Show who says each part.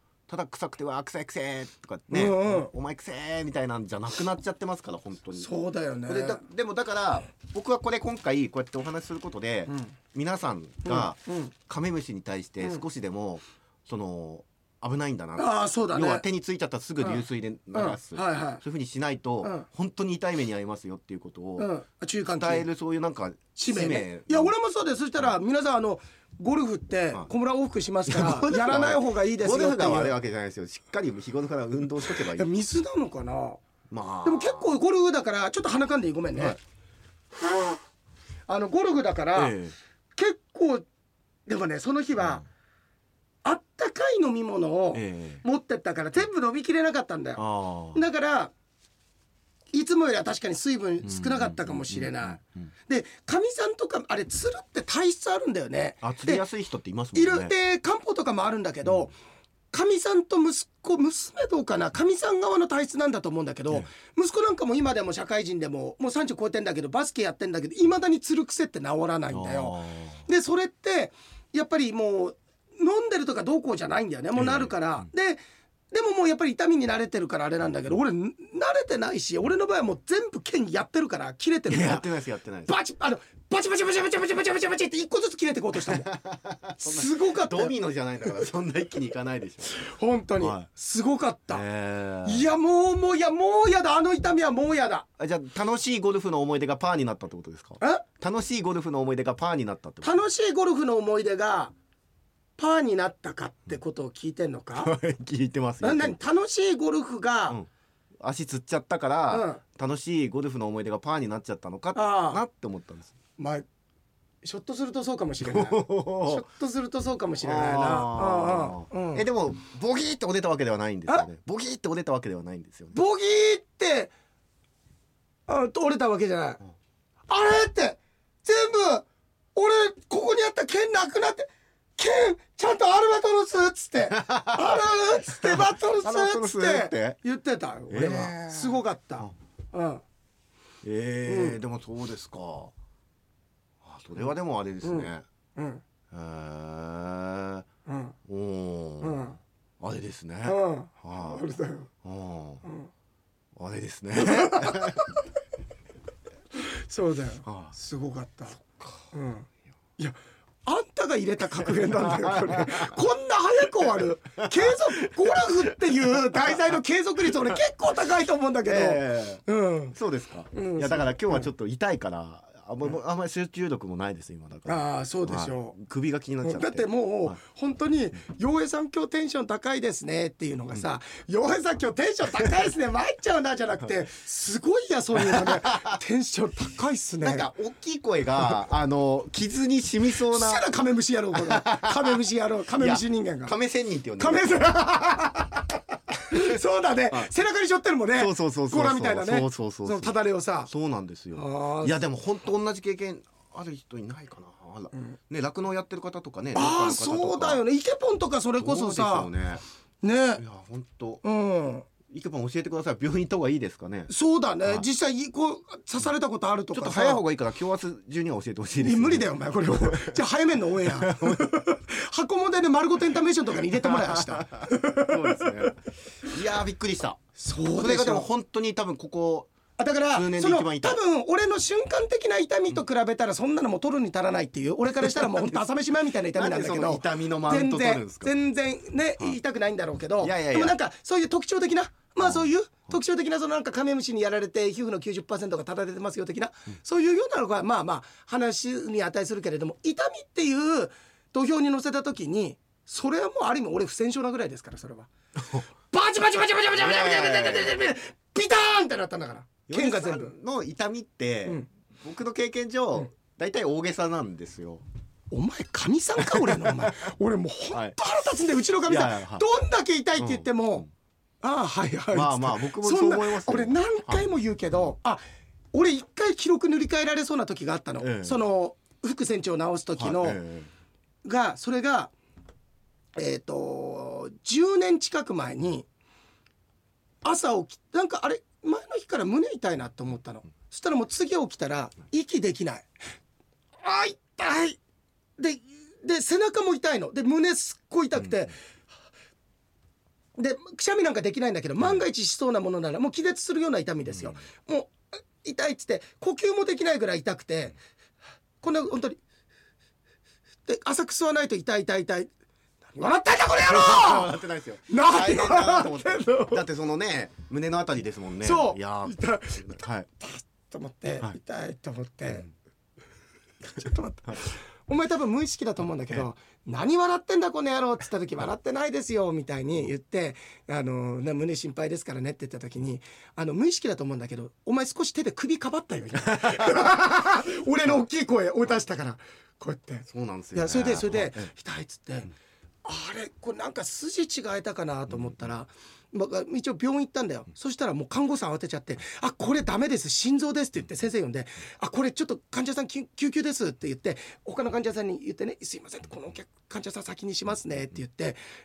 Speaker 1: ただ臭くては臭い臭いとかね、
Speaker 2: うんうん
Speaker 1: お前臭いみたいなんじゃなくなっちゃってますから本当に
Speaker 2: そうだよね
Speaker 1: これだでもだから僕はこれ今回こうやってお話しすることで、
Speaker 2: うん
Speaker 1: 皆さんが
Speaker 2: うんうん
Speaker 1: カメムシに対して少しでも、その危ないんだな、
Speaker 2: ああそうだね。
Speaker 1: 要は手についちゃったらすぐ流水で流
Speaker 2: うんはい
Speaker 1: す、そう
Speaker 2: は
Speaker 1: いうふうにしないと、
Speaker 2: うん
Speaker 1: 本当に痛い目に遭いますよっていうこと
Speaker 2: い。う
Speaker 1: を
Speaker 2: ん、注意喚
Speaker 1: 伝え
Speaker 2: 起
Speaker 1: るそういうなんか
Speaker 2: 使命ね
Speaker 1: ね
Speaker 2: いや俺もそうですそしたら皆さんあのゴルフって
Speaker 1: うん
Speaker 2: 小村往復しますか
Speaker 1: ゴル
Speaker 2: ら
Speaker 1: フ
Speaker 2: やら
Speaker 1: は
Speaker 2: ない方がいいですよ
Speaker 1: ゴ
Speaker 2: って
Speaker 1: ル
Speaker 2: い
Speaker 1: フが悪いうわけじゃないですよしっかり日頃から運動しとけばい
Speaker 2: い
Speaker 1: い
Speaker 2: や水なのかな
Speaker 1: まあ
Speaker 2: でも結構ゴルフだからちょっと鼻かんでいいごめんね、
Speaker 1: はい
Speaker 2: あのゴルフだから、
Speaker 1: え
Speaker 2: 結構でもねその日は、あったかい飲み物
Speaker 1: え
Speaker 2: を
Speaker 1: ええ
Speaker 2: 持ってったから全部飲みきれなかったんだよ
Speaker 1: ああ
Speaker 2: だからいつもよりは確かに水分少なかったかもしれない
Speaker 1: うんうんうん
Speaker 2: でかみさんとかあれつるって体質あるんだよね
Speaker 1: あ釣りやすい人っていますもん
Speaker 2: い
Speaker 1: ね
Speaker 2: るで漢方とかもあるんだけど、かみさんと息子娘どうかなかみさん側の体質なんだと思うんだけど、
Speaker 1: え
Speaker 2: 息子なんかも今でも社会人でももう30超えてんだけどバスケやってんだけどいまだにつる癖って治らないんだよ。でそれってやっぱりもう飲んでるとかどうこうじゃないんだよねもうなるから、ででももうやっぱり痛みに慣れてるからあれなんだけど俺慣れてないし俺の場合はもう全部剣やってるから切れて
Speaker 1: い
Speaker 2: る
Speaker 1: や
Speaker 2: から
Speaker 1: やってないですやってないです
Speaker 2: バチあのバチバチバチバチバチバチバチバチって一個ずつ切れていこうと したもんすごかったよ
Speaker 1: ドミノじゃないんだからそんな一気にいかない でしょ
Speaker 2: 本当に
Speaker 1: はい
Speaker 2: すごかった、
Speaker 1: へー
Speaker 2: いやもうもういやもうやだあの痛みはもうやだ
Speaker 1: あじゃあ楽しいゴルフの思い出がパーになったってことですか
Speaker 2: え
Speaker 1: 楽しいゴルフの思い出がパーになったってこと
Speaker 2: 楽しいゴルフの思い出がパーになったかってことを聞いてんの か
Speaker 1: 聞いてますよ
Speaker 2: な何楽しいゴルフが、
Speaker 1: うん足つっちゃったか
Speaker 2: う
Speaker 1: ら
Speaker 2: ん、
Speaker 1: 楽しいゴルフの思い出がパーになっちゃったのか
Speaker 2: ああ
Speaker 1: なって思った んです
Speaker 2: まあひょっとするとそうかもしれ ないひょっとするとそうかもしれないな
Speaker 1: あ、
Speaker 2: う
Speaker 1: ー
Speaker 2: んうんうん
Speaker 1: えでもボギーってお出たわけではないんですよねボギーってお出たわけではないんですよね
Speaker 2: ボギーってあ折れたわけじゃない、あれって全部俺ここにあった剣なくなって剣ちゃんとアルバトロスっ つってアルっつってバト
Speaker 1: アルバト
Speaker 2: ロ
Speaker 1: ロ
Speaker 2: ス
Speaker 1: ス
Speaker 2: っ
Speaker 1: っ
Speaker 2: つ
Speaker 1: つ
Speaker 2: っ
Speaker 1: ってて
Speaker 2: 言ってたよ俺は、
Speaker 1: えー
Speaker 2: すごかった、うん、
Speaker 1: えー
Speaker 2: うん
Speaker 1: でもそうですかあそれはでもあれですね、
Speaker 2: うん
Speaker 1: へー
Speaker 2: うん
Speaker 1: おー
Speaker 2: うんうん
Speaker 1: あれですね、
Speaker 2: うん
Speaker 1: は
Speaker 2: 俺だよ
Speaker 1: い、うん
Speaker 2: ん
Speaker 1: あ れですね
Speaker 2: そうだよ
Speaker 1: ああ
Speaker 2: すごかったうんいやあんたが入れた格言なんだよこれこ んな早く終わる継続ゴルフっていう題材の継続 率俺結構高いと思うんだけど、
Speaker 1: え
Speaker 2: うん
Speaker 1: ーそうですか、
Speaker 2: うん
Speaker 1: いやだから今日はちょっと痛いから、あんまあんまり集中力もないです今だから
Speaker 2: ああそうでしょ
Speaker 1: はい首が気になっ
Speaker 2: う
Speaker 1: ちゃって
Speaker 2: だっても
Speaker 1: は
Speaker 2: う
Speaker 1: い
Speaker 2: 本当に「洋平さん今日テンション高いですね」っていうのがさ「洋平さん今日テンション高いですね参っちゃうな」じゃなくてすごいやそういうの ねテンション高いっすね
Speaker 1: なんか大きい声があの傷に染みそうな
Speaker 2: すぐカメムシ野郎これカメムシ野郎カメムシ人間が
Speaker 1: 亀仙人って呼んで
Speaker 2: カ
Speaker 1: る
Speaker 2: メムシそうだね背中に背負ってるもんね
Speaker 1: そうそうそうそう
Speaker 2: ゴラみたいなね
Speaker 1: そうそうそうそう
Speaker 2: のただれをさ
Speaker 1: そうなんです
Speaker 2: あ
Speaker 1: よ
Speaker 2: ー
Speaker 1: いやでも本当同じ経験ある人いないかなあら、ね酪農やってる方とかね
Speaker 2: ああ
Speaker 1: 農家
Speaker 2: そ
Speaker 1: の方とか
Speaker 2: うだよねイケポンとかそれこそさ
Speaker 1: そうですよねい
Speaker 2: ね
Speaker 1: や本当
Speaker 2: うん
Speaker 1: イケパン教えてください病院行った方がいいですかね
Speaker 2: そうだね
Speaker 1: い
Speaker 2: 実際こう刺されたことあると
Speaker 1: ちょ
Speaker 2: か
Speaker 1: っと
Speaker 2: さ
Speaker 1: 早い方がいいから今日明日中には教えてほしいです、
Speaker 2: え無理だよお前こ れじゃあ早めんのオンエア箱もでね丸ごとエンタメーションとかに入れてもらいました
Speaker 1: そうですねいやーびっくりした
Speaker 2: そう
Speaker 1: そ
Speaker 2: で
Speaker 1: れが
Speaker 2: し
Speaker 1: でも
Speaker 2: ょ
Speaker 1: 本当に多分ここ
Speaker 2: あだから
Speaker 1: 数年
Speaker 2: そ
Speaker 1: で
Speaker 2: の
Speaker 1: 一
Speaker 2: 多
Speaker 1: 番痛い
Speaker 2: 分俺の瞬間的な痛みと比べたらそんなのも取るに足らないっていう俺からしたらもう本当朝飯前みたいな痛みなんだけ
Speaker 1: な
Speaker 2: ど
Speaker 1: んでその痛みのマウント取るんですか
Speaker 2: 全然全然ね痛くないんだろうけど
Speaker 1: いやいやいや
Speaker 2: でもなんかそういう特徴的なまあそういう特徴的なそのなんかカメムシにやられて皮膚の90%がただれてますよ的なそういうようなのがまあまあ話に値するけれども痛みっていう土俵に乗せた時にそれはもうある意味俺不戦勝なぐらいですからそれは。バチバチバチバチバチバチバチバチバチバチバチビターンってなったんだから剣が全
Speaker 1: ヨネ
Speaker 2: 部
Speaker 1: さんの痛みって、
Speaker 2: うん
Speaker 1: 僕の経験上大体大げさなんですよ
Speaker 2: お前かみさんか俺のお前 俺もうほんと腹立つんでうちのかみ
Speaker 1: いや
Speaker 2: さ
Speaker 1: いやは
Speaker 2: ん
Speaker 1: い
Speaker 2: どんだけ痛いって言ってもああはいはい
Speaker 1: まあまあ僕もそう思いますよ
Speaker 2: そんな俺何回も言うけどあ俺一回記録塗り替えられそうな時があった
Speaker 1: え
Speaker 2: の
Speaker 1: え
Speaker 2: その副船長を直す時の
Speaker 1: はいえ
Speaker 2: がそれがえっと10年近く前に朝起きなんかあれ前の日から胸痛いなって思ったのそしたらもう次起きたら息できないあー痛いでで背中も痛いので胸すっごい痛くて、でくしゃみなんかできないんだけど万が一しそうなものならもう気絶するような痛みですよ、もうあ痛いっつって呼吸もできないぐらい痛くてこんな本当にで浅く吸わないと痛い痛い痛い何笑ってんだこの野
Speaker 1: 笑
Speaker 2: 郎
Speaker 1: ってないですよ
Speaker 2: なん
Speaker 1: 大変だなと思って
Speaker 2: なんで
Speaker 1: だってそのね胸のあたりですもんね
Speaker 2: そう
Speaker 1: やー
Speaker 2: 痛い
Speaker 1: はい
Speaker 2: と思って、
Speaker 1: はい
Speaker 2: 痛いと思って、ちょっと待って、お前多分無意識だと思うんだけど「何笑ってんだこの野郎」っつった時「笑ってないですよ」みたいに言って「あのね胸心配ですからね」って言った時にあの無意識だと思うんだけどお前少し手で首かばったよ 今俺の大きい声を出したからこうやって。
Speaker 1: そう なんですよ、
Speaker 2: い
Speaker 1: ね、
Speaker 2: やそれでそれ
Speaker 1: はい
Speaker 2: で痛いっつって、あれこれなんか筋違えたかなと思ったら、まあ一応病院行ったんだよ、そしたらもう看護師さん慌てちゃって「あこれダメです心臓です」って言って先生呼んで「あこれちょっと患者さん救救急です」って言って他の患者さんに言ってね「すいませんこのお客患者さん先にしますね」って言って